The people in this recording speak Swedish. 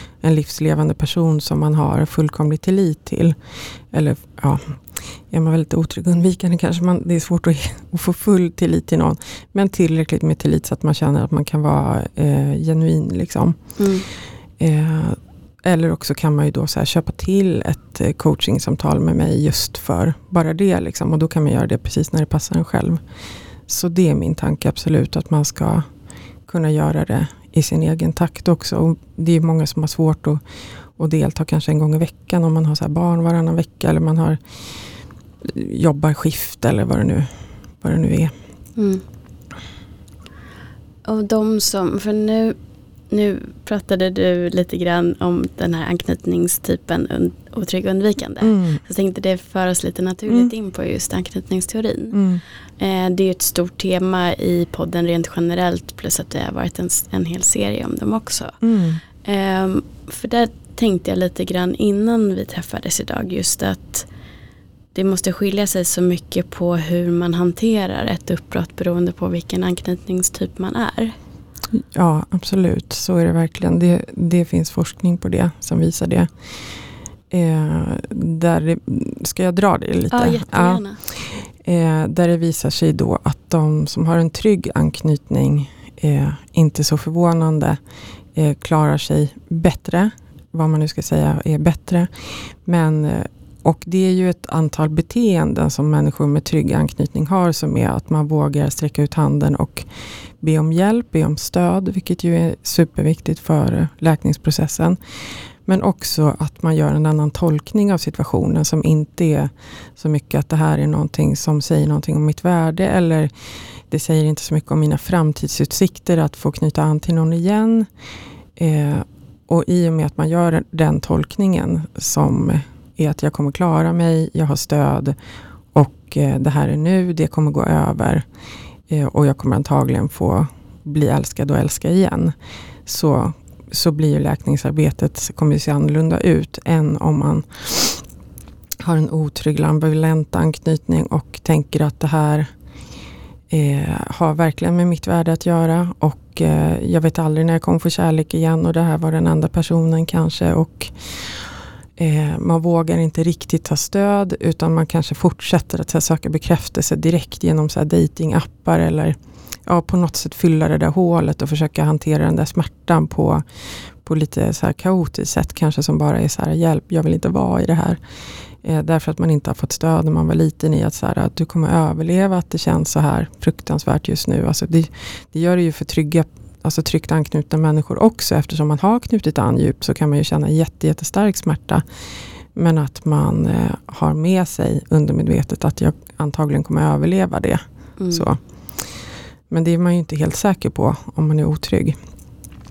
en livslevande person som man har fullkomlig tillit till. Eller ja, är man väldigt otrygg undvikande kanske man, det är svårt att, att, få full tillit till någon. Men tillräckligt med tillit så att man känner att man kan vara eh, genuin. Liksom. Mm. Eh, eller också kan man ju då så köpa till ett eh, coachingsamtal med mig just för bara det. Liksom. Och då kan man göra det precis när det passar en själv. Så det är min tanke absolut, att man ska kunna göra det i sin egen takt också. Och det är många som har svårt att, att delta kanske en gång i veckan om man har så barn varannan vecka eller man har jobbar skift eller vad det nu, vad det nu är. Mm. Och de som, för nu nu pratade du lite grann om den här anknytningstypen otrygg undvikande. Mm. Jag tänkte det för oss lite naturligt mm. in på just anknytningsteorin. Mm. Eh, det är ett stort tema i podden rent generellt plus att det har varit en, en hel serie om dem också. Eh, för där tänkte jag lite grann innan vi träffades idag just att det måste skilja sig så mycket på hur man hanterar ett uppbrott beroende på vilken anknytningstyp man är. Ja, absolut. Så är det verkligen. Det, det finns forskning på det som visar det. Eh, där det, ska jag dra det lite? Ja, jättegärna. Ja, eh, där det visar sig då att de som har en trygg anknytning, eh, inte så förvånande, eh, klarar sig bättre. Vad man nu ska säga är bättre. Men eh, och det är ju ett antal beteenden som människor med trygg anknytning har som är att man vågar sträcka ut handen och be om hjälp, be om stöd, vilket ju är superviktigt för eh, läkningsprocessen. Men också att man gör en annan tolkning av situationen som inte är så mycket att det här är någonting som säger någonting om mitt värde eller det säger inte så mycket om mina framtidsutsikter att få knyta an till någon igen. Eh, och i och med att man gör den tolkningen som är att jag kommer klara mig, jag har stöd och eh, det här är nu, det kommer gå över. Eh, och jag kommer antagligen få bli älskad och älska igen. Så, så blir ju läkningsarbetet, kommer se annorlunda ut än om man har en otrygg ambivalent anknytning och tänker att det här eh, har verkligen med mitt värde att göra och eh, jag vet aldrig när jag kommer få kärlek igen och det här var den enda personen kanske och eh, man vågar inte riktigt ta stöd utan man kanske fortsätter att här, söka bekräftelse direkt genom så här, datingappar eller ja, på något sätt fylla det där hålet och försöka hantera den där smärtan på, på lite så här kaotiskt sätt kanske som bara är så här hjälp, jag vill inte vara i det här. Eh, därför att man inte har fått stöd när man var liten i att, så här, att du kommer överleva att det känns så här fruktansvärt just nu. Alltså det, det gör det ju för trygga, alltså tryggt anknutna människor också. Eftersom man har knutit an djupt så kan man ju känna jätte, jättestark smärta. Men att man eh, har med sig undermedvetet att jag antagligen kommer överleva det. Mm. Så. Men det är man ju inte helt säker på om man är otrygg.